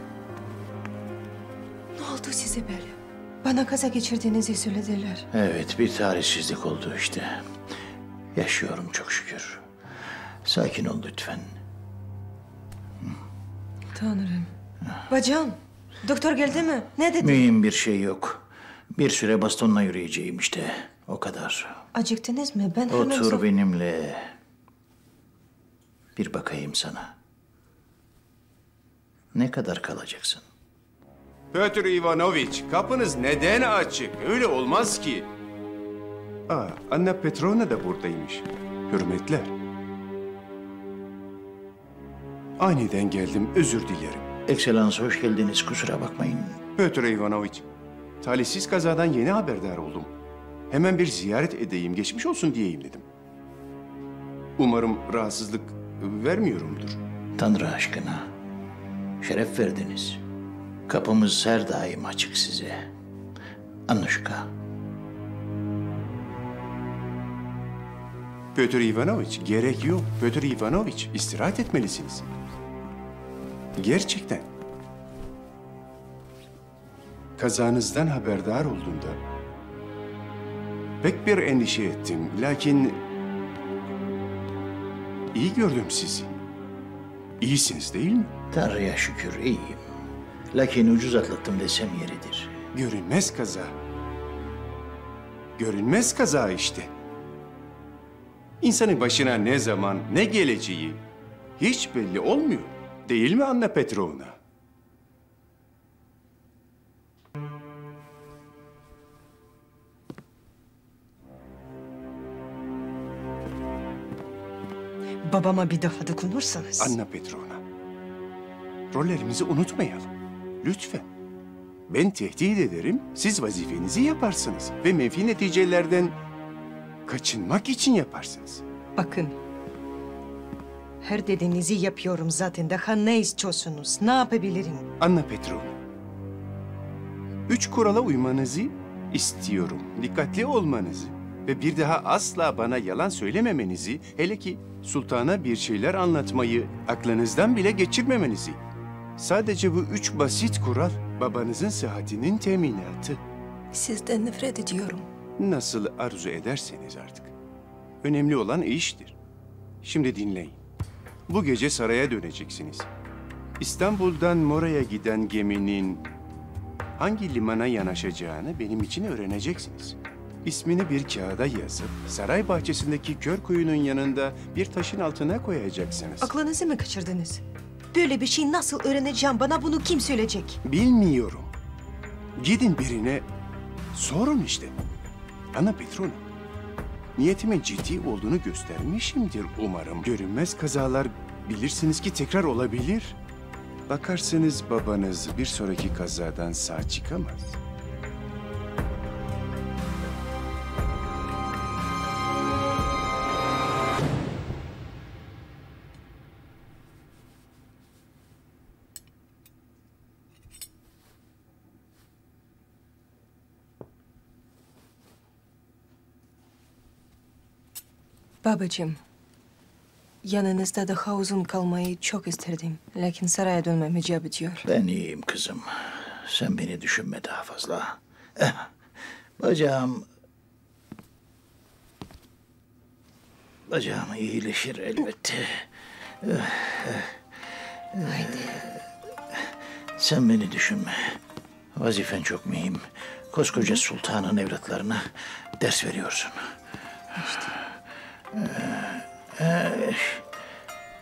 Bana kaza geçirdiğinizi söylediler. Evet, bir tarihsizlik oldu işte. Yaşıyorum çok şükür. Sakin ol lütfen. Tanrım. Bacağım. Doktor geldi mi? Ne dedi? Mühim bir şey yok. Bir süre bastonla yürüyeceğim işte. O kadar. Acıktınız mı? Ben hemen... Otur benimle. Bir bakayım sana. Ne kadar kalacaksın? Pötr Ivanoviç, kapınız neden açık? Öyle olmaz ki. Aa, Anna Petrona da buradaymış. Hürmetler. Aniden geldim, özür dilerim. Ekselans hoş geldiniz, kusura bakmayın. Pötr Ivanoviç, talihsiz kazadan yeni haberdar oldum. Hemen bir ziyaret edeyim, geçmiş olsun diyeyim dedim. Umarım rahatsızlık vermiyorumdur. Tanrı aşkına. Şeref verdiniz. Kapımız her daim açık size. Annuşka. Pötr Ivanoviç, gerek yok. Pötr Ivanoviç, istirahat etmelisiniz. Gerçekten. Kazanızdan haberdar olduğumda pek bir endişe ettim. Lakin iyi gördüm sizi. İyisiniz değil mi? Tanrı'ya şükür iyiyim. Lakin ucuz atlattım desem yeridir. Görünmez kaza. Görünmez kaza işte. İnsanın başına ne zaman ne geleceği hiç belli olmuyor. Değil mi Anna Petrovna? Babama bir daha dokunursanız. Anna Petrovna. Rollerimizi unutmayalım. Lütfen. Ben tehdit ederim, siz vazifenizi yaparsınız. Ve menfi neticelerden kaçınmak için yaparsınız. Bakın. Her dediğinizi yapıyorum zaten. Daha ne istiyorsunuz? Ne yapabilirim? Anna Petrovna. Üç kurala uymanızı istiyorum. Dikkatli olmanızı ve bir daha asla bana yalan söylememenizi, hele ki sultana bir şeyler anlatmayı aklınızdan bile geçirmemenizi. Sadece bu üç basit kural babanızın sıhhatinin teminatı. Sizden nefret ediyorum. Nasıl arzu ederseniz artık. Önemli olan iştir. Şimdi dinleyin. Bu gece saraya döneceksiniz. İstanbul'dan Mora'ya giden geminin hangi limana yanaşacağını benim için öğreneceksiniz. İsmini bir kağıda yazıp saray bahçesindeki kör kuyunun yanında bir taşın altına koyacaksınız. Aklınızı mı kaçırdınız? Böyle bir şey nasıl öğreneceğim? Bana bunu kim söyleyecek? Bilmiyorum. Gidin birine sorun işte. Ana Petrona. Niyetimin ciddi olduğunu göstermişimdir umarım. Görünmez kazalar bilirsiniz ki tekrar olabilir. Bakarsınız babanız bir sonraki kazadan sağ çıkamaz. Babacığım. Yanınızda daha uzun kalmayı çok isterdim. Lakin saraya dönmem icap ediyor. Ben iyiyim kızım. Sen beni düşünme daha fazla. Eh, bacağım... Bacağım iyileşir elbette. Eh, eh, eh. Sen beni düşünme. Vazifen çok mühim. Koskoca sultanın evlatlarına ders veriyorsun. Eh, eh,